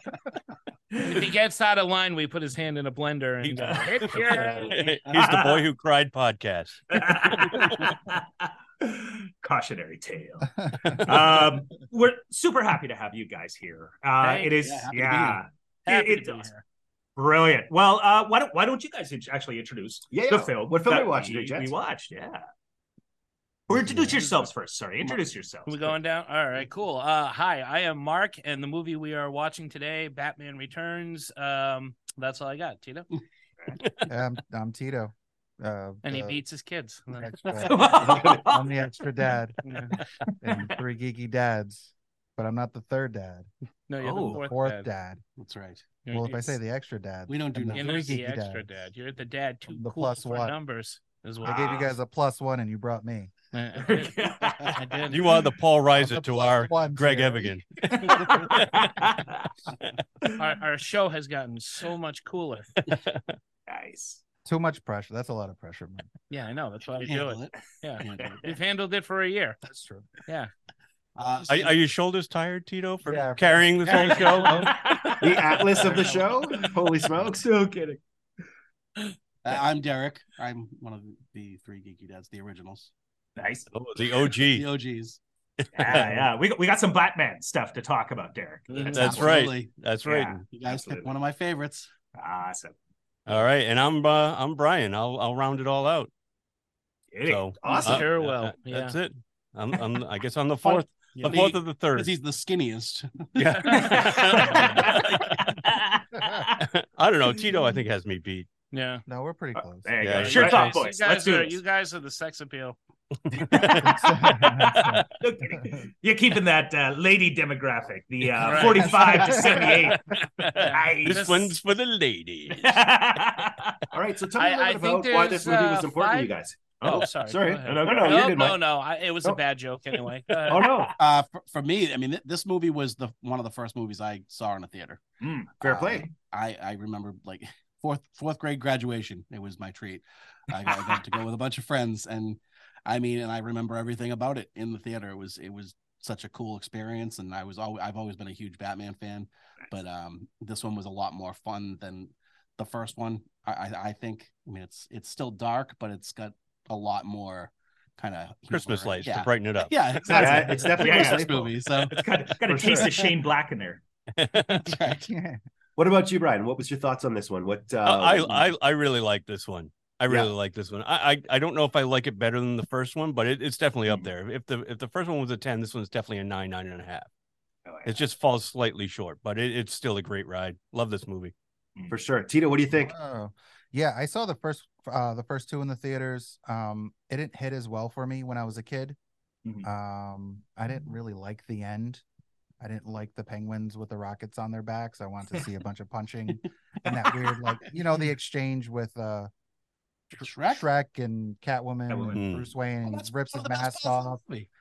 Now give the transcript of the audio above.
If he gets out of line, we put his hand in a blender and uh, hit your- He's the boy who cried podcast. Cautionary tale. Um we're super happy to have you guys here. Uh Thanks. it is Yeah, happy yeah. to be Happy It- to it- be here. Brilliant. Well, uh, why don't why don't you guys int- actually introduce Yeah, the yeah. film? What film that are we watching we, today, we Jets? watched, yeah. Or introduce yourselves first. Sorry, introduce yourselves. We going down? All right, cool. Uh, hi, I am Mark, and the movie we are watching today, Batman Returns. Um, that's all I got, Tito. I'm, I'm Tito. Uh, And he uh, beats his kids. extra- I'm the extra dad Yeah. and three geeky dads, but I'm not the third dad. No, you're Oh, the the fourth, fourth dad. dad. That's right. You're- Well, if I say it's- the extra dad, We don't do I'm that. you're not three the geeky extra dads. dad, you're the dad too The cool plus for one. numbers as well. I gave you guys a plus one, and you brought me. I did. You are the Paul Reiser The to plus our ones Greg here. Evigan. our, our show has gotten so much cooler. nice. Too much pressure. That's a lot of pressure. Man. Yeah, I know. That's why we do handle it. it. Yeah. Handle it. We've handled it for a year. That's true. Uh, Are, are your shoulders tired, Tito, for Yeah. carrying this whole show? The atlas of the show. Holy smokes! No kidding. I- I'm Derek. I'm one of the three geeky dads, the originals, Nice. Oh, the the OG. OGs. Yeah, yeah. We got, we got some Batman stuff to talk about, Derek. Mm-hmm. That's right. Absolutely. That's right. Yeah. You guys Absolutely. picked one of my favorites. Awesome. All right, and I'm uh, I'm Brian. I'll I'll round it all out. Kidding. So uh, Awesome. Sure will. that- Yeah. That's it. I'm I'm I guess I'm the fourth, the fourth of the Because third. he's the skinniest. Yeah. I don't know. Tito, I think has me beat. Yeah. No, we're Uh, pretty close. there you Yeah, go. you Shirts guys- off, boys. You guys, Let's do are, this. you guys are the sex appeal. No kidding. You're keeping that uh, lady demographic, the uh, Right. 45 to 78. Nice. This one's for the ladies. All right, so tell me a I- little I bit about think why this there's, movie was uh, important to five- you guys. Oh, sorry. sorry. Go ahead. No, no, you No, did, no, Mike. Oh. no. I, it was No. a bad joke anyway. Go ahead. Oh no! Uh, for, for me, I mean, th- this movie was the one of the first movies I saw in a theater. Mm, Hmm, Fair Uh, play. I I remember like fourth fourth grade graduation. It was my treat. I got, I got to go with a bunch of friends, and I mean, and I remember everything about it in the theater. It was it was such a cool experience, and I was always I've always been a huge Batman fan, but um, this one was a lot more fun than the first one. I I, I think. I mean, it's it's still dark, but it's got a lot more kind of Christmas lights to Yeah, brighten it up. yeah, Yeah, exactly. it's definitely Yeah, a yeah. Christmas Christmas movie. movie. So It's got, got a For sure. taste of Shane Black in there. that's right. Yeah. What about you, Brian? What was your thoughts on this one? What uh, I, what- I I really like this one. I really like this one. I, I I don't know if I like it better than the first one, but it, it's definitely up Mhm. there. If the if the first one was a ten, this one's definitely a nine, nine and a half. Oh, yeah. It just falls slightly short, but it, it's still a great ride. Love this movie. for sure. Tito, what do you think? Oh. Yeah, I saw the first uh the first two in the theaters. Um it didn't hit as well for me when I was a kid. Mm-hmm. Mhm. Um I didn't really like the end. I didn't like the penguins with the rockets on their backs. I wanted to see a bunch of punching and that weird like you know the exchange with uh Shrek. Shrek and Catwoman, Catwoman. and Hmm. Bruce Wayne and Oh, he that's rips one his of the best mask parts of off. the movie.